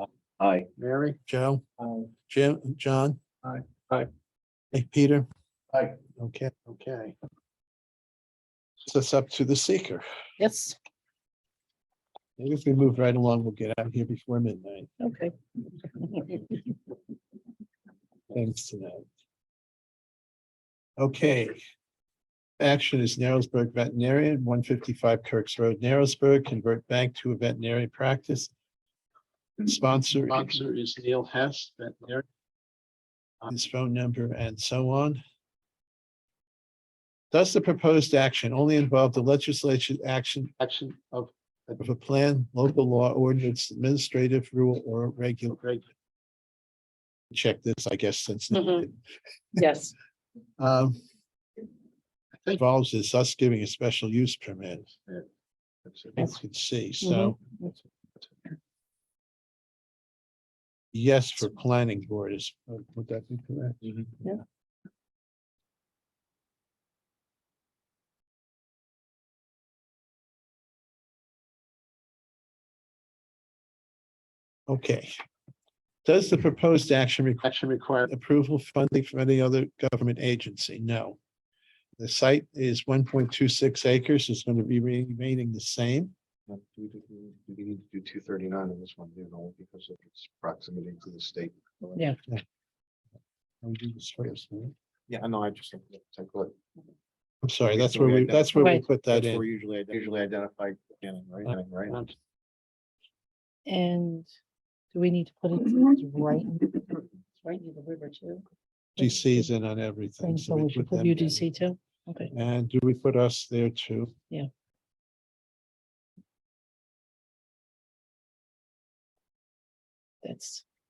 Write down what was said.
Aye. Mary? Joe, Aye. Jim, John? Aye. Aye. Hey, Peter? Aye. Okay, Okay, so it's up to the seeker. Yes, Maybe if we move right along, we'll get out of here before midnight. okay. Thanks to that. Okay. Action is Narrowsburg veterinarian, one fifty-five Kirk's Road, Narrowsburg, convert bank to a veterinary practice. Sponsor. Mm-hmm. Sponsor is Neil Hess, veterinarian. His phone number and so on. Does the proposed action only involve the legislation action? Action of. Of a plan, local law ordinance, administrative rule or regular. Check this, I guess, since. Mhm. Yes, Um. Involves is us giving a special use permit, that's you it. can see, so. Yes, for planning board is, uh, would that be correct? Mm-hmm. Yeah. Okay. Does the proposed action require? Action require. Approval funding from any other government agency? No. The site is one point two six acres, it's going to be remaining the same. Do Um, we do- do we need to do two thirty-nine on this one, you know, because of its proximity to the state? Yeah. I'll do this first, right? Yeah, I know, I just think that's a good- I'm sorry, that's so where we we, identify- that's where we Right. put that that's where in. Usually, I usually Uh, identified, right, right? and do we need to put it it's right? It's right near the river too. UDC's in on everything. And so we should put them down. UDC too. Okay, And do we put us there too? Yeah. that's.